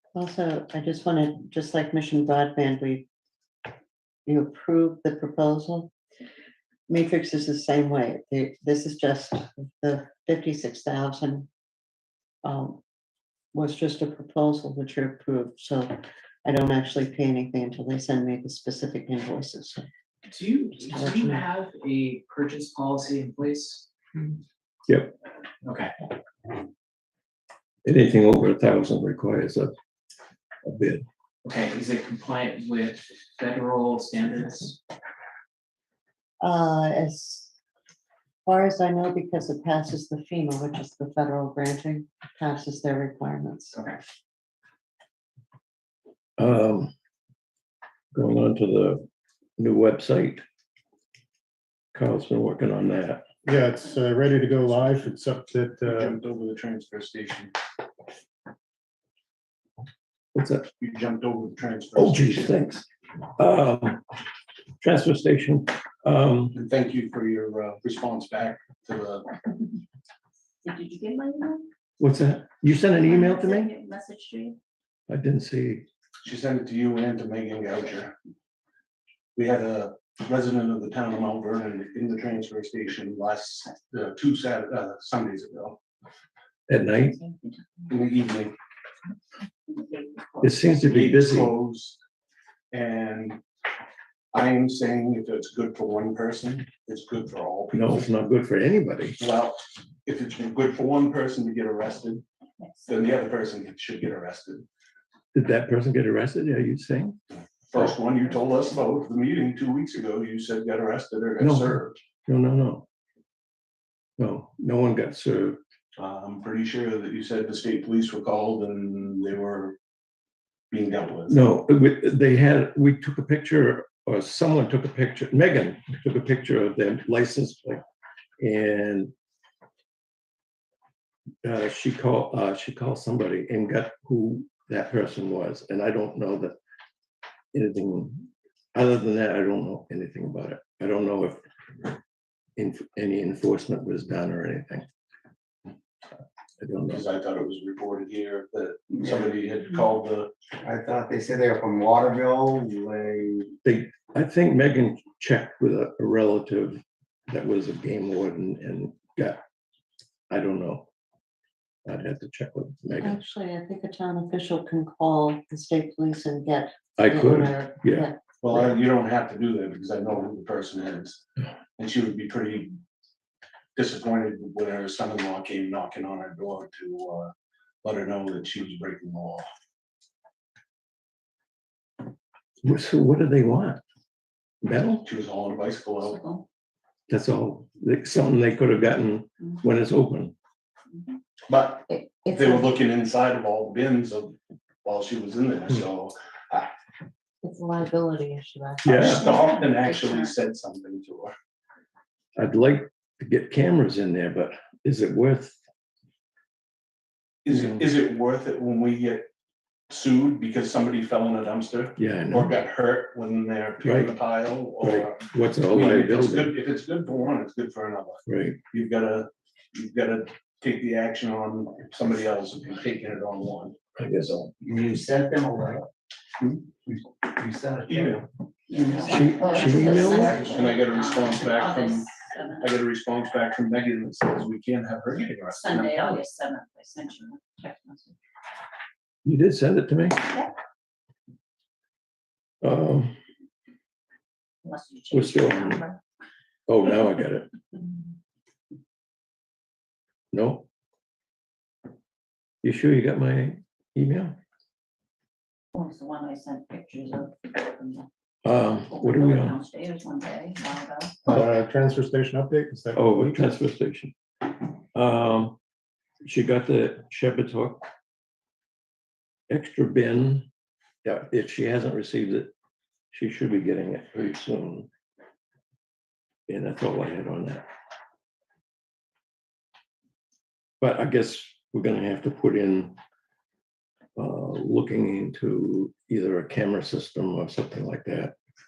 Also, I just wanted, just like Mission Broadband, we you approved the proposal. Matrix is the same way. The- This is just the fifty-six thousand um, was just a proposal which you approved, so I don't actually pay anything until they send me the specific invoices. Do you, do you Unfortunately. have a purchase policy in place? Yep. Okay, Anything over a thousand requires a, a bid. okay, is it compliant with federal standards? Uh, as far as I know, because it passes the FEMA, which is the federal granting, passes their requirements. Okay, Um, going on to the new website. Carl's been working on that. Yeah, it's uh, ready to go live, except that, uh, Jumped over the transfer station. What's that? You jumped over the transfer. Oh geez, station. thanks. Um, transfer station, um, And thank you for your uh, response back to the, Did you get my email? what's that? You sent an email to me? Message to you. I didn't see. she sent it to you and to Megan Goucher. We had a resident of the town of Mount Vernon in the transfer station last, uh, two Sat, uh, Sundays ago, At night, in the evening. it seems to be Gate busy. closed, And I am saying if it's good for one person, it's good for all people. No, it's not good for anybody. Well, if it's good for one person to get arrested, then the other person should get arrested. Did that person get arrested? Are you saying? First one, you told us though, at the meeting two weeks ago, you said got arrested or No. got served. No, no, no. No, no one got served. Uh, I'm pretty sure that you said the state police were called and they were being dealt with. No, we- they had, we took a picture, or someone took a picture, Megan took a picture of their license plate, and uh, she called, uh, she called somebody and got who that person was, and I don't know that anything, other than that, I don't know anything about it. I don't know if en- any enforcement was done or anything. I don't know. Because I thought it was reported here that somebody had called the, I thought they said they were from Waterville, they, they, I think Megan checked with a a relative that was a game warden and got, I don't know. I'd have to check with Megan. Actually, I think a town official can call the state police and get. I the could, owner. yeah. well, I- you don't have to do that because I know who the person is. And she would be pretty disappointed when her son-in-law came knocking on her door to, uh, let her know that she was breaking the law. Wh- So what do they want? Metal? She was hauling a bicycle out That's all, Like, something they could have gotten when it's open. But It- It's, they were a- looking inside of all the bins of, while she was in there, so It's a liability issue. I I Yeah, stopped and actually said something to her. I'd like to get cameras in there, but is it worth, Is it, is it worth it when we get sued because somebody fell in a dumpster? yeah, I know, Or got hurt when they're picking the pile or? what's I all mean, If it's liability, good- if it's good for one, it's good for another. right? You've gotta, you've gotta take the action on somebody else if you're taking it on one. I guess so. you sent them a letter. You sent it. Email. She, she emailed it? And I got a response back from, August seventh, I got a response back from Megan that says we can't have her getting arrested. Sunday, August seventh, I sent you a text message. You did send it to me? Um, Unless you We're change still the on. number. oh, now I got it. No? You sure you got my email? What was the one I sent pictures of? from Um, the- what are we on? Downstairs one day, a while ago. uh, transfer station update. is that- Oh, the transfer station. Um, she got the Shepherd's Hook extra bin. Yeah, if she hasn't received it, she should be getting it pretty soon. And that's all I had on that. But I guess we're gonna have to put in uh, looking into either a camera system or something like that.